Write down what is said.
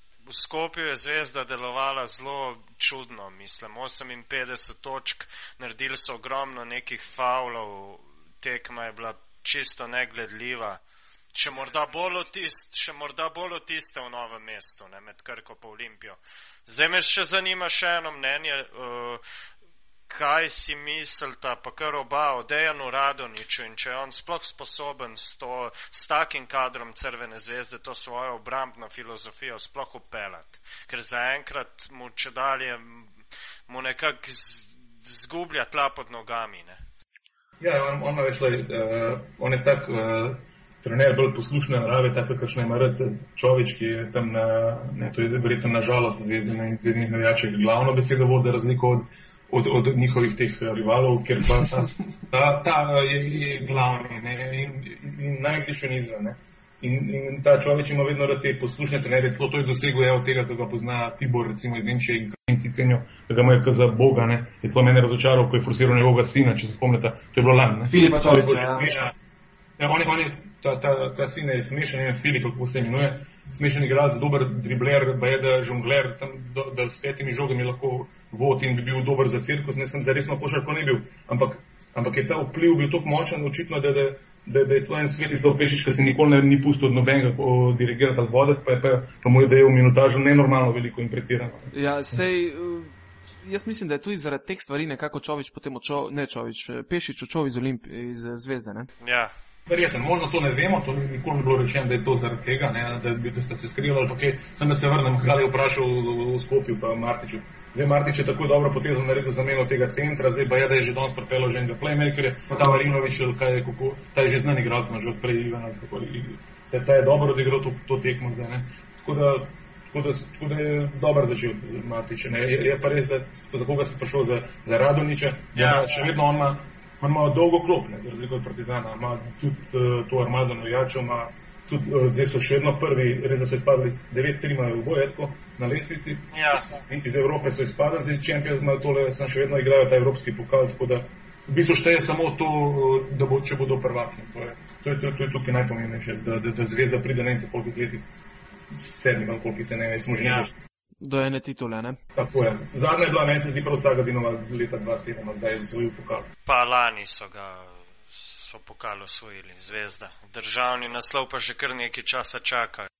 v Skopju je zvezda delovala zelo čudno, mislim, 58 točk, naredili so ogromno nekih faulov, tekma je bila čisto negledljiva. Še morda bolj tist, še morda bolj tiste v novem mestu, ne, med Krko pa Olimpijo. Zdaj me še zanima še eno mnenje, uh, kaj si mislita, pa kar oba o Dejanu Radoniču in če je on sploh sposoben s, to, s takim kadrom Crvene zvezde to svojo obrambno filozofijo sploh upeljati. Ker zaenkrat mu če dalje mu nekako zgublja tla pod nogami. Ne? Ja, on, on, veš, lej, uh, on je tak uh, trener bolj poslušne narave, tako kakšne ima rad človeč, ki je tam na, ne, to je verjetno na žalost zvezdene in zvezdnih navijačev glavno besedo vod za razliko od od, od njihovih teh rivalov, ker pa ta, ta, ta je, je glavni ne, in, in najbližji izven. In, in ta človek ima vedno te poslušne trenere, celo to je dosegel, evo tega, da ga pozna Tibor, recimo iz Nemčije in Krenci cenijo, da ga imajo za Boga, ne. Je celo mene razočaral, ko je forsiral njegovega sina, če se spomnite, to je bilo lani. Filip Čovič, ja. Ja, on je, on je, ta, ta, ta sin je smešen, je Filip, kako se imenuje, smešen igralec, dober dribler, bajeda, žongler, tam, do, da s petimi žogami lahko vod in bi bil dober za cirkus, ne sem za resno pošarko ne bil, ampak, ampak je ta vpliv bil tako močen, očitno, da, da, da, da je svoj svet izdal pešič, ki se nikoli ne, ni pustil od nobenega dirigirati ali voditi, pa je pa, pa mu je dejal minutažo nenormalno veliko in pretirano. Ja, sej, uh, jaz mislim, da je tudi zaradi teh stvari nekako Čovič potem očo, ne Čovič, Pešič očov iz Olimpije, iz Zvezde, ne? Ja. Verjetno, možno to ne vemo, to nikoli ni bilo rečeno, da je to zaradi tega, ne, da bi ste se skrivali, ampak sem da se vrnem, kaj je vprašal v Skopju pa Martiču. Zdaj Martič je tako dobro potezo naredil za meno tega centra, zdaj pa je, da je že danes pripelo že enega playmakerja, pa ta Marinovič, kaj je, kako, ta je že znan igralec, že od prej Ivana, tako da ta je dobro odigral to, to tekmo zdaj, ne. Tako da, tako da, tako da je dobro začel Martič, ne. Je, je pa res, da za koga se sprašal za, za Radoniča, ja. da še vedno on ima ima dolgo klop, ne, za razliko od Partizana, ima tudi uh, to armado navijačev, ima tudi, uh, zdaj so še vedno prvi, res da so izpadli 9-3 imajo v bojetko na lestvici. Ja. Iz Evrope so izpadli, zdaj Champions ima tole, sem še vedno igrajo ta evropski pokal, tako da v bistvu šteje samo to, uh, da bo, če bodo prvaki. To je, to je, to je, to je tukaj najpomembnejše, da, da, da zvezda pride na nekaj koliko letih, sedmi, koliko se ne, smo že ja. nekaj do ene titule. Ne? Tako je. Zadnja je bila, meni se zdi, prav vsaka dinova leta 2007, da je zvojil pokal. Pa lani so ga. So pokalo osvojili, zvezda. Državni naslov pa že kar nekaj časa čaka.